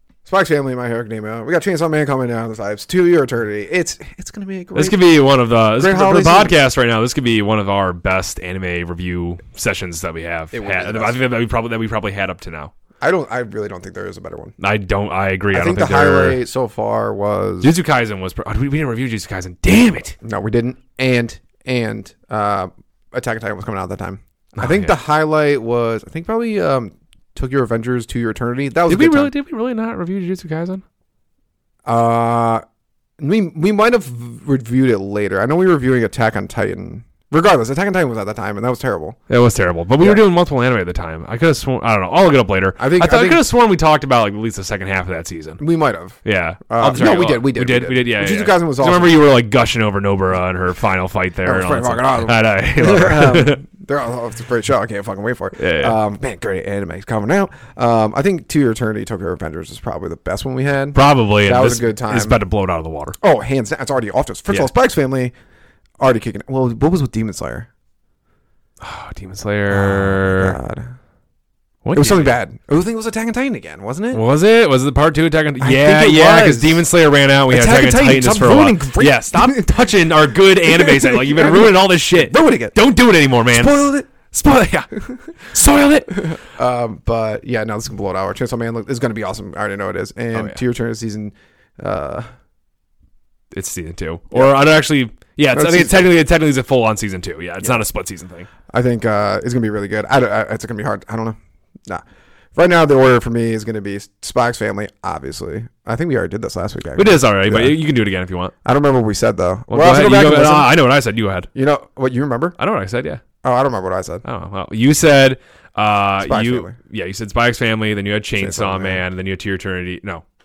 Spike's family, my hero name out. We got Chainsaw Man coming down the pipes. Two year eternity. It's it's gonna be a great This could be one of the, this Great could- for the holiday podcast right now. This could be one of our best anime review sessions that we have. It would had. be the I think that we probably that we probably had up to now. I don't I really don't think there is a better one. I don't. I agree. I, I don't think the think there. were- highlight so far was Jujutsu Kaisen was. pr- oh, we we didn't review Jujutsu Kaisen. Damn it. No, we didn't. And and uh, Attack on Titan was coming out at that time. Ah, I think the highlight was I think probably um, Tokyo Avengers to Your Eternity. That was Did a we good really? Did we really not review Jujutsu Kaisen? time. Uh, we we might have v- reviewed it later. I know we were reviewing Attack on Titan. Regardless, Attack on Titan was at that time, and that was terrible. It was terrible, but we were doing multiple anime at the time. I could have sworn. I don't know. I'll look it up later. I I think think- I, thought, I I, think- could have sworn we talked about like at least the second half of that season. We might have. Yeah. Uh, I'm sorry. no, we Oh, did, we did, we We did. did. We did. Yeah. Jujutsu yeah. Kaisen was 'Cause I awesome. Remember, you were like gushing over Nobara and her final fight there. was and all pretty that fucking stuff. I know. I love her. um, they're all, it's a great show. I can't fucking wait for it. Yeah, yeah. Um, man, great anime coming out. Um, I think To Your Eternity, Tokyo Avengers is probably the best one we had. Probably. and That was this a good time. It's about to blow it out of the water. Oh, hands down. It's already off to us. First Yeah. of all, Spike's family already kicking it. Well, what was with Demon Slayer? Oh, Oh, Demon Slayer. God. what Uh, It was Demon- something bad. I think it was Attack on Titan again, wasn't it? Was it? Was it the part two Attack on Titan? I Yeah, think it yeah, was. because Demon Slayer ran out. We had Attack Attack on on Titan, Titan stop for a while. ruining great- Yeah, stop touching our good anime. site. Like you've been ruining all this shit. Ruining it. Don't do it anymore, man. Spoiled it. Spoil yeah. Soiled it. Um, but yeah, no, this is gonna blow it out. Chainsaw Man look, is gonna be awesome. I already know it is. And Oh, yeah. to your turn this season, uh, It's season two. Or I don't actually yeah, it's, No, it's I think it's technically it technically is a full on season two. Yeah, it's not a split season thing. I think uh, it's gonna be really good. I, don't, I it's gonna be hard. I don't know. Nah. Right now, the order for me is gonna be Spike's family. Obviously, I think we already did this last week. Actually. It is alright, but you can do it again if you want. I don't remember what we said though. Well, Go I'll have ahead, to go you back go- and listen. uh, I know what I said. You go ahead. you know what you remember? I know what I said, yeah. Oh, I don't remember what I said. I don't know. Well, you said uh Spike's you Family. yeah, you said Spike's family, then you had Chainsaw, Man. Man, and then you had To Your Eternity. No.